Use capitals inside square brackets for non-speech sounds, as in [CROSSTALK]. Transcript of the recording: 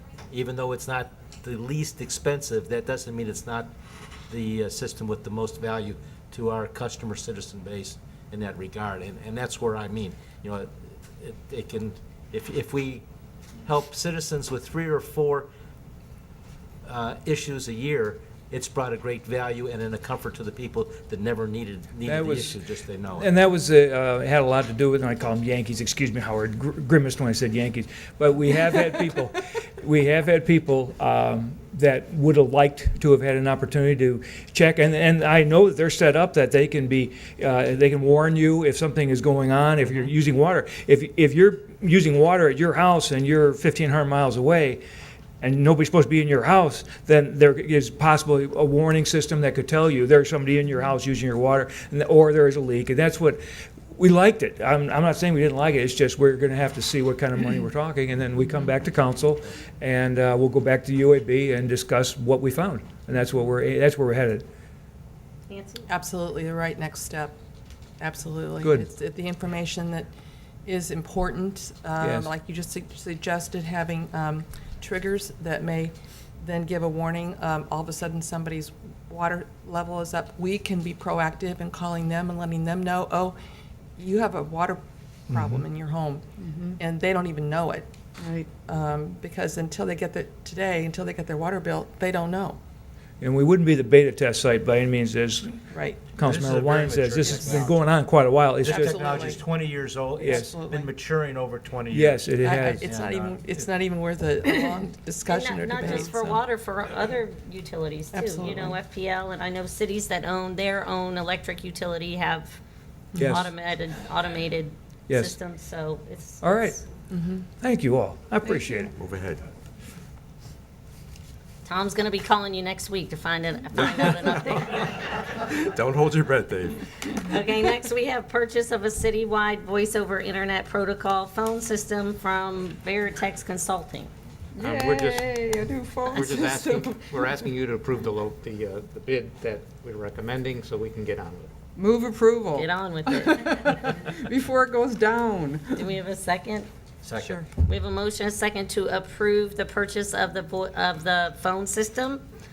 Even though it's not the least expensive, that doesn't mean it's not the uh, system with the most value to our customer citizen base in that regard. And, and that's where I mean, you know, it, it can, if, if we help citizens with three or four uh, issues a year, it's brought a great value and in a comfort to the people that never needed, That needed the was- issue, just they know it. And that was, uh, uh, had a lot to do with, and I call them Yankees, excuse me, Howard gr- grimaced when I said Yankees. But we have had people, we have had people um, that would have liked to have had an opportunity to check. And, and I know that they're set up that they can be, uh, they can warn you if something is going on, if you're using water. If, if you're using water at your house and you're 1,500 miles away, and nobody's supposed to be in your house, then there is possibly a warning system that could tell you there's somebody in your house using your water, and- or there is a leak, and that's what, we liked it. I'm, I'm not saying we didn't like it, it's just we're gonna have to see what kind of money we're talking, and then we come back to council, and uh, we'll go back to UAB and discuss what we found, and that's what we're, that's where we're headed. Nancy? Absolutely, the right next step, absolutely. Good. It's it- the information that is important, um, Yes. like you just su- suggested, having um, triggers that may then give a warning. Um, All of a sudden, somebody's water level is up. We can be proactive in calling them and letting them know, oh, you have a water Mm-hmm. problem in your home, and they don't even know it. Right. Um, Because until they get the, today, until they get their water bill, they don't know, And we wouldn't be the beta test site by any means, as right? This is a Councilmember very Wine says, mature this has been technology. going on quite a while, it's This just, technology is 20 years old. It's Absolutely. been maturing over 20 years. yes, it I- I- has. It's not And, uh, even, it's not even worth a a [LAUGHS] long And discussion or not- debate. Not just for so. water, for other utilities too. You Absolutely. know, FPL, and I know cities that own their own electric utility have Yes. automated, automated Yes. systems, so it's. All right. it's- Thank you all, I appreciate it. Move ahead. Tom's gonna be calling you next week to find out, find out an [LAUGHS] update. Don't hold your breath, Dave. Okay, next we have purchase of a citywide voice over internet protocol phone system from Veritex Consulting. Um, We're just, Yay, a new phone we're just system. asking, we're asking you to approve the, lo- the, uh, the bid that we're recommending so we can get on with it. Move approval Get on with it. before it goes down. Do we have a second? Second. We have a motion, a second, to approve the purchase of the, vo- of the phone system.